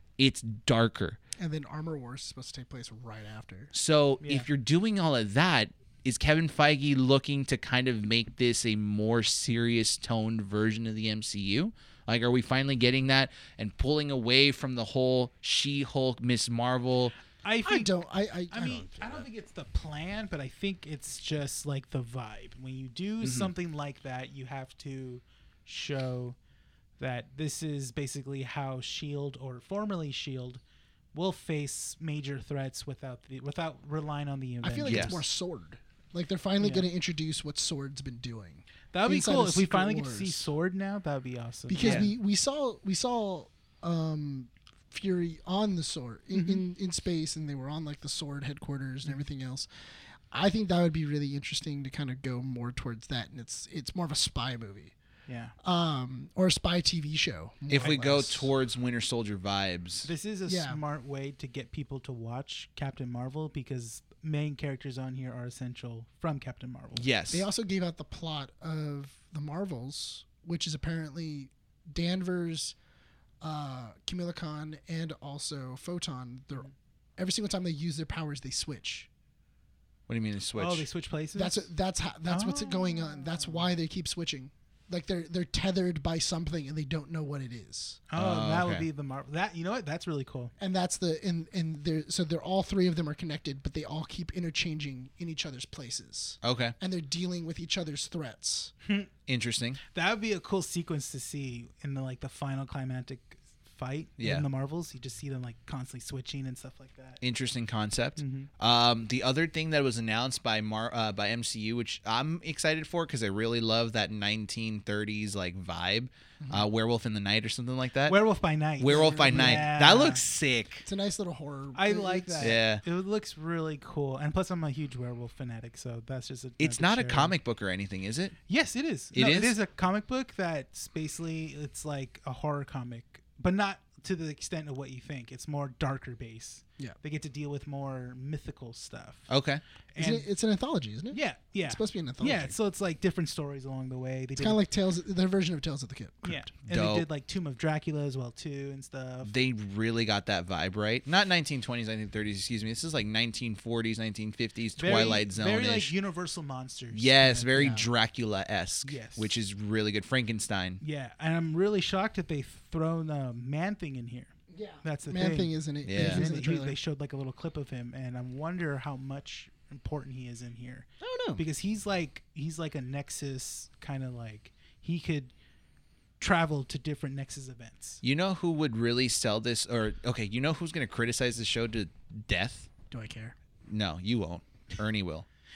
It's darker. And then Armor Wars is supposed to take place right after. So Yeah. if you're doing all of that, is Kevin Feige looking to kind of make this a more serious toned version of the MCU? Like, are we finally getting that and pulling away from the whole She Hulk, Miss Marvel? I, think, I don't. I. I, I mean, I don't think it's the plan, but I think it's just like the vibe. When you do Mm-hmm. something like that, you have to show that this is basically how Shield E or formerly Shield E will face major threats without the without relying on the I Avengers. feel like Yes. it's more sword. Like they're finally Yeah. going to introduce what sword's been doing. that would be inside cool of if we Secret finally get to see Wars. Sword E now. That would be awesome. Because Yeah. we we saw we saw um, Fury on the sword in, in Mm-hmm. in space, and they were on like the sword headquarters and everything else. I think that would be really interesting to kind of go more towards that, and it's it's more of a spy movie. yeah, um, or a spy TV show. more If or we go less. towards Winter Soldier vibes, This is a Yeah. smart way to get people to watch Captain Marvel because main characters on here are essential from Captain Marvel. yes. they also gave out the plot of the Marvels, which is apparently Danvers, uh, Kamala Khan, and also Photon. They're every single time they use their powers, they switch. What do you mean to switch? Oh, they switch places. That's that's how, that's what's going on. That's why they keep switching. Like they're they're tethered by something and they don't know what it is. oh, Oh, that okay. would be the Marvel. That you know what? That's really cool. And that's the and and they're so they're all three of them are connected, but they all keep interchanging in each other's places. okay. and they're dealing with each other's threats. Interesting. That would be a cool sequence to see in the like the final climactic fight Yeah. in the Marvels. You just see them like constantly switching and stuff like that. interesting concept. Mm-hmm. Um, the other thing that was announced by Mar uh, by MCU, which I'm excited for because I really love that 1930s like vibe, uh, Werewolf in the Night or something like that. Mm-hmm. Werewolf by Night. Werewolf by Night. That Yeah. looks sick. It's a nice little horror. I it- like it's- that. Yeah. It looks really cool. And plus, I'm a huge werewolf fanatic, so that's just. A, It's not a comic book or anything, is it? Yes, it is. It No, is? It is a comic book that's basically it's like a horror comic, but not to the extent of what you think. It's more darker base. Yeah. They get to deal with more mythical stuff. Okay. Isn't And it, it's an anthology, isn't it? yeah, yeah. It's supposed to be an anthology. yeah, so it's like different stories along the way. They it's did kind of like Tales, their version of Tales of the Crypt. yeah, and Dope. they did like Tomb of Dracula as well too and stuff. They really got that vibe right. Not 1920s, 1930s. Excuse me. This is like 1940s, 1950s Very- Twilight Zone. very like Universal monsters. yes, kind of very Yeah. Dracula esque. Yes. Which is really good. Frankenstein. thing. Yeah, and I'm really shocked that they thrown a man thing in here. Yeah. That's the Man thing. thing, isn't it? Yeah. He's And in the he- trailer. they showed like a little clip of him, and I wonder how much important he is in here I don't know. because he's like he's like a nexus kind of like he could travel to different nexus events. You know who would really sell this? Or okay, you know who's going to criticize the show to death? Do I care? No, you won't. Ernie will.